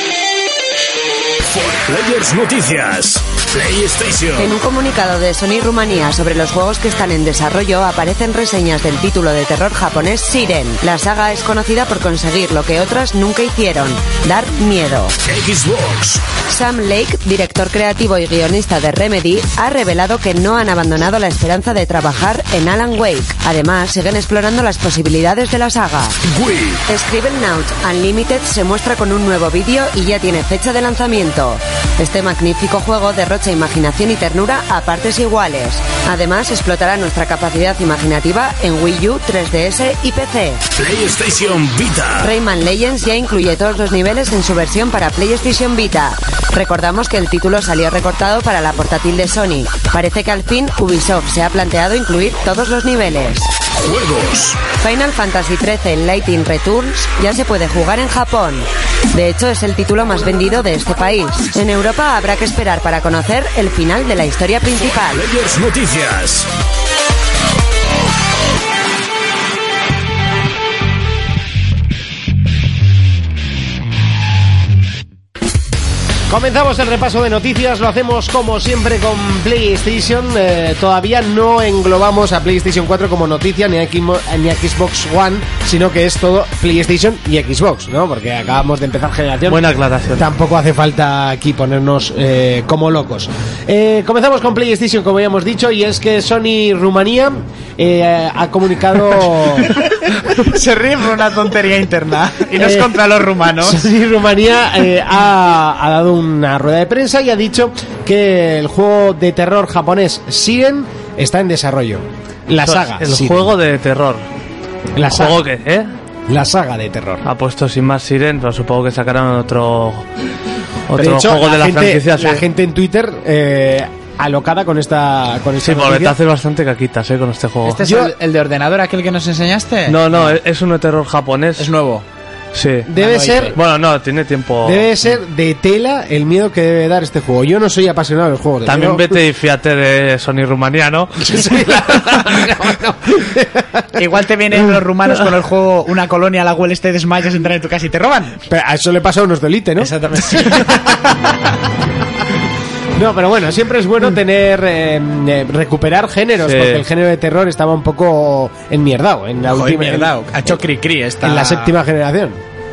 Players Noticias, PlayStation, En un comunicado de Sony Rumanía sobre los juegos que están en desarrollo aparecen reseñas del título de terror japonés Siren. La saga es conocida por conseguir lo que otras nunca hicieron, dar miedo. Xbox, Sam Lake, director creativo y guionista de Remedy, ha revelado que no han abandonado la esperanza de trabajar en Alan Wake. Además, siguen explorando las posibilidades de la saga. Wii, Scribblenauts Unlimited se muestra con un nuevo vídeo y ya tiene fecha de lanzamiento. Este magnífico juego derrocha imaginación y ternura a partes iguales. Además, explotará nuestra capacidad imaginativa en Wii U, 3DS y PC. PlayStation Vita, Rayman Legends ya incluye todos los niveles en su versión para PlayStation Vita. Recordamos que el título salió recortado para la portátil de Sony. Parece que al fin Ubisoft se ha planteado incluir todos los niveles. Juegos, Final Fantasy XIII Lightning Returns ya se puede jugar en Japón. De hecho, es el título más vendido de este país. En Europa habrá que esperar para conocer el final de la historia principal. Players Noticias, Comenzamos el repaso de noticias, lo hacemos como siempre con PlayStation. Eh, todavía no englobamos a PlayStation 4 como noticia ni a, Xmo- ni a Xbox One, sino que es todo PlayStation y Xbox, ¿no? Porque acabamos de empezar generación. Buena aclaración. Tampoco hace falta aquí ponernos eh, como locos. Eh, comenzamos con PlayStation, como ya hemos dicho, y es que Sony Rumanía eh, ha comunicado. Se ríe por una tontería interna. Y no es Eh, contra los rumanos. Sony Rumanía eh, ha, ha dado una rueda de prensa y ha dicho que el juego de terror japonés Siren está en desarrollo. La saga. El Siren. juego de terror. La saga, ¿Juego que, ¿Eh? la saga de terror. Ha puesto sin más Siren, pero supongo que sacarán otro. Otro De hecho, juego de la gente, franquicia. La sí. gente en Twitter eh, alocada con esta. Con esta Sí, porque te noticia. haces bastante caquitas, ¿eh? Con este juego. Yo- el- de ordenador, aquel que nos enseñaste? Este No, no, es es uno de terror japonés. nuevo. Sí. Debe Ah, no, ser, Bueno, no, tiene tiempo. debe ser de tela el miedo que debe dar este juego. Yo no soy apasionado del juego. También vete y fíjate de Sony Rumaniano. Igual te vienen los rumanos con el juego Una colonia a la cual este te desmayas, entran en tu casa y te roban. Pero a eso le pasa a unos delite, ¿no? Exactamente. No, pero bueno, siempre es bueno tener eh, eh, recuperar géneros, Sí. porque el género de terror estaba un poco enmierdado en la última en- Ha hecho cri cri esta. en la séptima generación.